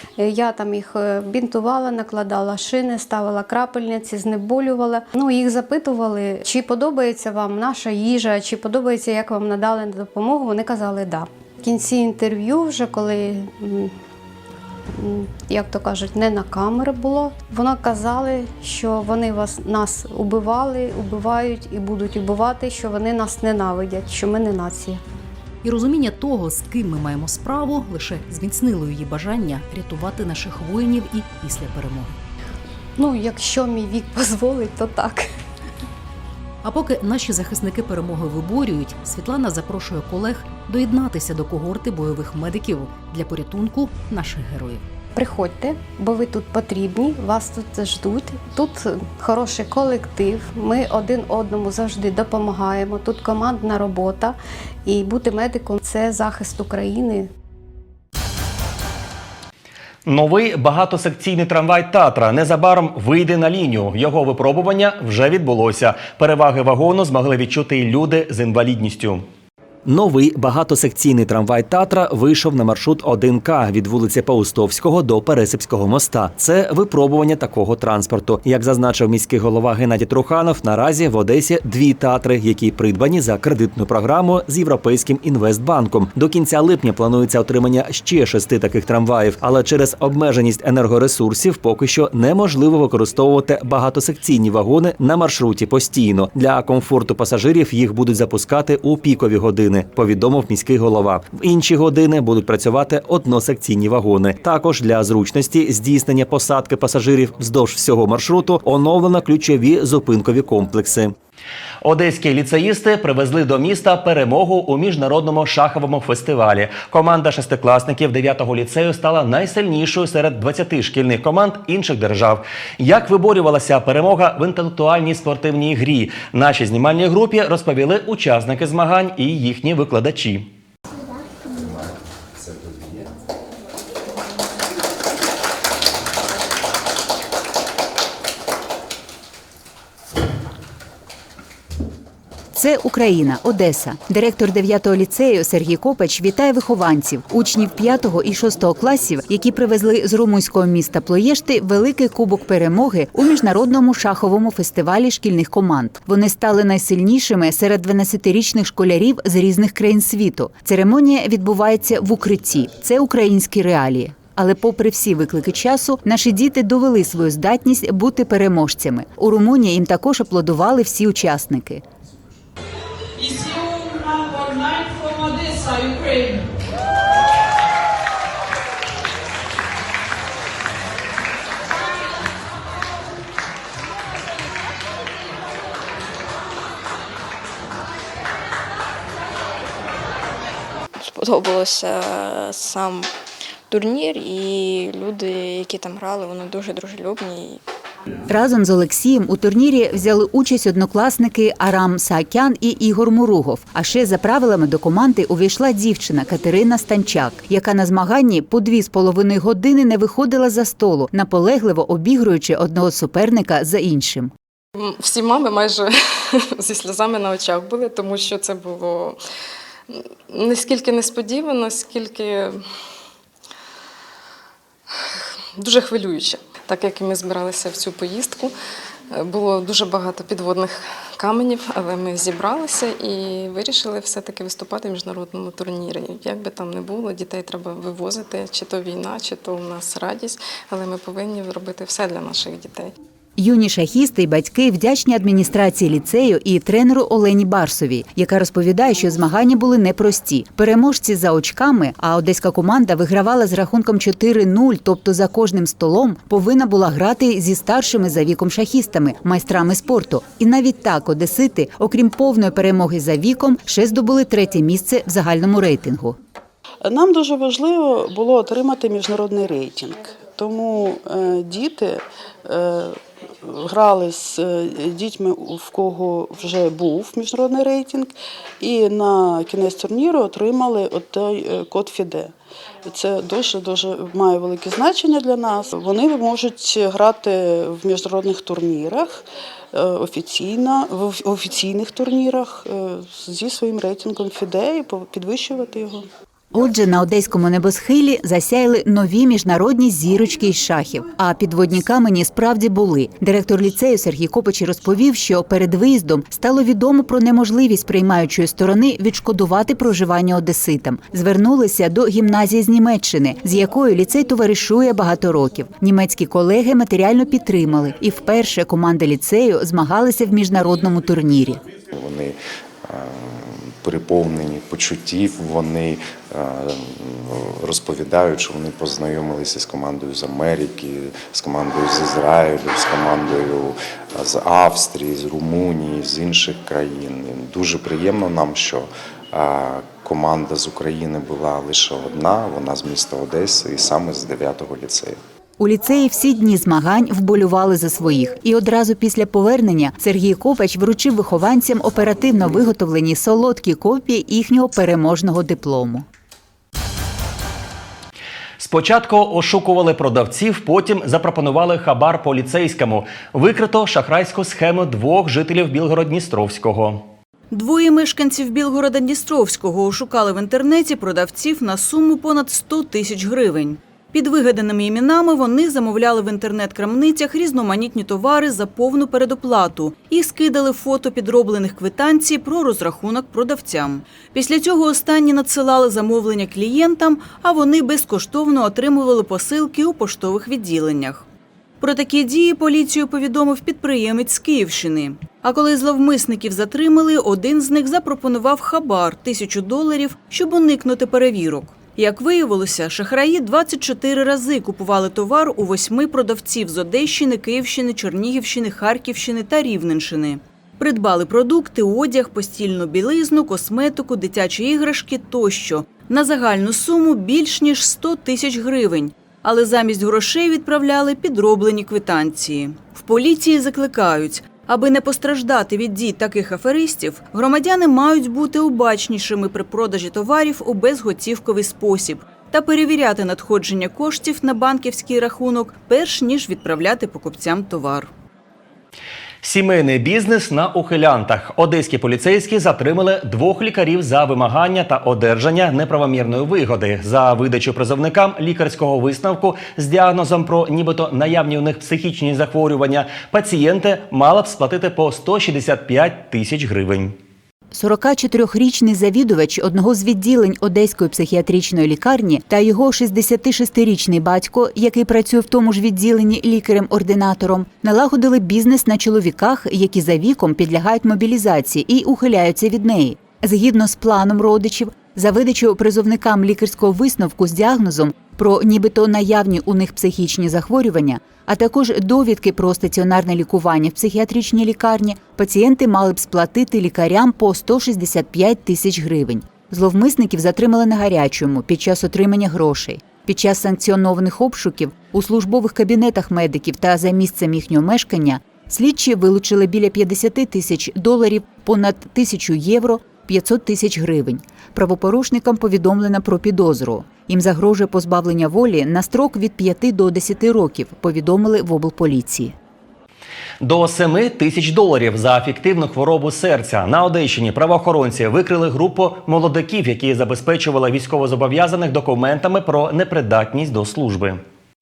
Е, Я там їх е, бінтувала, накладала шини, ставила крапельниці, знеболювала. Ну, їх запитували, чи подобається вам наша їжа, чи подобається, як вам надали допомогу. Вони казали да. В кінці інтерв'ю, вже коли як то кажуть, не на камери було. Вони казали, що вони вас нас убивали, убивають і будуть убивати, що вони нас ненавидять, що ми не нація. І розуміння того, з ким ми маємо справу, лише зміцнило її бажання рятувати наших воїнів і після перемоги. Ну, якщо мій вік дозволить, то так. А поки наші захисники перемоги виборюють, Світлана запрошує колег доєднатися до когорти бойових медиків для порятунку наших героїв. Приходьте, бо ви тут потрібні, вас тут ждуть. Тут хороший колектив. Ми один одному завжди допомагаємо. Тут командна робота. І бути медиком це захист України, Новий багатосекційний трамвай Татра незабаром вийде на лінію. Його випробування вже відбулося. Переваги вагону змогли відчути і люди з інвалідністю. Новий багатосекційний трамвай Татра вийшов на маршрут 1К від вулиці Паустовського до Пересипського моста. Це випробування такого транспорту. Як зазначив міський голова Геннадій Труханов, наразі в Одесі дві татри, які придбані за кредитну програму з європейським інвестбанком. До кінця липня планується отримання ще шести таких трамваїв, але через обмеженість енергоресурсів поки що неможливо використовувати багатосекційні вагони на маршруті постійно. Для комфорту пасажирів їх будуть запускати у пікові години. Повідомив міський голова. В інші години будуть працювати односекційні вагони. Також для зручності здійснення посадки пасажирів вздовж всього маршруту оновлено ключові зупинкові комплекси. Одеські ліцеїсти привезли до міста перемогу у міжнародному шаховому фестивалі. Команда шестикласників 9-го ліцею стала найсильнішою серед 20 шкільних команд інших держав. Як виборювалася перемога в інтелектуальній спортивній грі? Нашій знімальній групі розповіли учасники змагань і їхні викладачі. Це Україна, Одеса. Директор 9-го ліцею Сергій Копач вітає вихованців, учнів 5-го і 6-го класів, які привезли з румунського міста Плоєшти великий кубок перемоги у міжнародному шаховому фестивалі шкільних команд. Вони стали найсильнішими серед 12-річних школярів з різних країн світу. Церемонія відбувається в укритті. Це українські реалії. Але, попри всі виклики часу, наші діти довели свою здатність бути переможцями. У Румунії їм також аплодували всі учасники. Ukraine. сподобався сам турнір, і люди, які там грали, вони дуже дружелюбні. Разом з Олексієм у турнірі взяли участь однокласники Арам Саакян і Ігор Муругов. А ще за правилами до команди увійшла дівчина Катерина Станчак, яка на змаганні по дві з половиною години не виходила за столу, наполегливо обігруючи одного суперника за іншим. Всі мами майже зі сльозами на очах були, тому що це було не скільки несподівано, скільки дуже хвилююче. Так як і ми збиралися в цю поїздку, Е, Було дуже багато підводних каменів, але ми зібралися і вирішили все-таки виступати в міжнародному турнірі. Як би там не було, дітей треба вивозити, чи то війна, чи то у нас радість, але ми повинні робити все для наших дітей. Юні шахісти й батьки вдячні адміністрації ліцею і тренеру Олені Барсовій, яка розповідає, що змагання були непрості. Переможці за очками, а одеська команда вигравала з рахунком 4-0, тобто за кожним столом повинна була грати зі старшими за віком шахістами, майстрами спорту. І навіть так одесити, окрім повної перемоги за віком, ще здобули третє місце в загальному рейтингу. Нам дуже важливо було отримати міжнародний рейтинг, тому е, діти е, грали з е, дітьми, в кого вже був міжнародний рейтинг, і на кінець турніру отримали той е, код ФІДЕ. Це дуже дуже має велике значення для нас. Вони можуть грати в міжнародних турнірах е, офіційно, в офіційних турнірах зі своїм рейтингом ФІДЕ і підвищувати його. Отже, на одеському небосхилі засяяли нові міжнародні зірочки із шахів. А підводні камені справді були. Директор ліцею Сергій Копич розповів, що перед виїздом стало відомо про неможливість приймаючої сторони відшкодувати проживання одеситам. Звернулися до гімназії з Німеччини, з якою ліцей товаришує багато років. Німецькі колеги матеріально підтримали, і вперше команди ліцею змагалися в міжнародному турнірі. Вони переповнені почуттів, вони е, розповідають, що вони познайомилися з командою з Америки, з командою з Ізраїлю, з командою е, з Австрії, з Румунії, з інших країн. Дуже приємно нам, що е, команда з України була лише одна, вона з міста Одеси і саме з 9-го ліцею. У ліцеї всі дні змагань вболювали за своїх. І одразу після повернення Сергій Копач вручив вихованцям оперативно виготовлені солодкі копії їхнього переможного диплому. Спочатку ошукували продавців, потім запропонували хабар поліцейському. Викрито шахрайську схему двох жителів Білгород-Дністровського. Двоє мешканців Білгорода-Дністровського ошукали в інтернеті продавців на суму понад 100 тисяч гривень. Під вигаданими іменами вони замовляли в інтернет-крамницях різноманітні товари за повну передоплату і скидали фото підроблених квитанцій про розрахунок продавцям. Після цього останні надсилали замовлення клієнтам, а вони безкоштовно отримували посилки у поштових відділеннях. Про такі дії поліцію повідомив підприємець з Київщини. А коли зловмисників затримали, один з них запропонував хабар тисячу доларів, щоб уникнути перевірок. Як виявилося, шахраї 24 рази купували товар у восьми продавців з Одещини, Київщини, Чернігівщини, Харківщини та Рівненщини. Придбали продукти, одяг, постільну білизну, косметику, дитячі іграшки тощо на загальну суму більш ніж 100 тисяч гривень. Але замість грошей відправляли підроблені квитанції. В поліції закликають, аби не постраждати від дій таких аферистів, громадяни мають бути обачнішими при продажі товарів у безготівковий спосіб та перевіряти надходження коштів на банківський рахунок, перш ніж відправляти покупцям товар. Сімейний бізнес на ухилянтах. Одеські поліцейські затримали двох лікарів за вимагання та одержання неправомірної вигоди за видачу призовникам лікарського висновку з діагнозом про нібито наявні у них психічні захворювання. Пацієнти мали б сплатити по 165 тисяч гривень. 44-річний завідувач одного з відділень Одеської психіатричної лікарні та його 66-річний батько, який працює в тому ж відділенні лікарем-ординатором, налагодили бізнес на чоловіках, які за віком підлягають мобілізації і ухиляються від неї. Згідно з планом родичів, за видачу призовникам лікарського висновку з діагнозом про нібито наявні у них психічні захворювання, а також довідки про стаціонарне лікування в психіатричній лікарні, пацієнти мали б сплатити лікарям по 165 тисяч гривень. Зловмисників затримали на гарячому під час отримання грошей. Під час санкціонованих обшуків у службових кабінетах медиків та за місцем їхнього мешкання слідчі вилучили біля 50 тисяч доларів, понад тисячу євро, 500 тисяч гривень. Правопорушникам повідомлено про підозру. Їм загрожує позбавлення волі на строк від 5 до 10 років, повідомили в облполіції. До 7 тисяч доларів за фіктивну хворобу серця на Одещині правоохоронці викрили групу молодиків, які забезпечували військовозобов'язаних документами про непридатність до служби.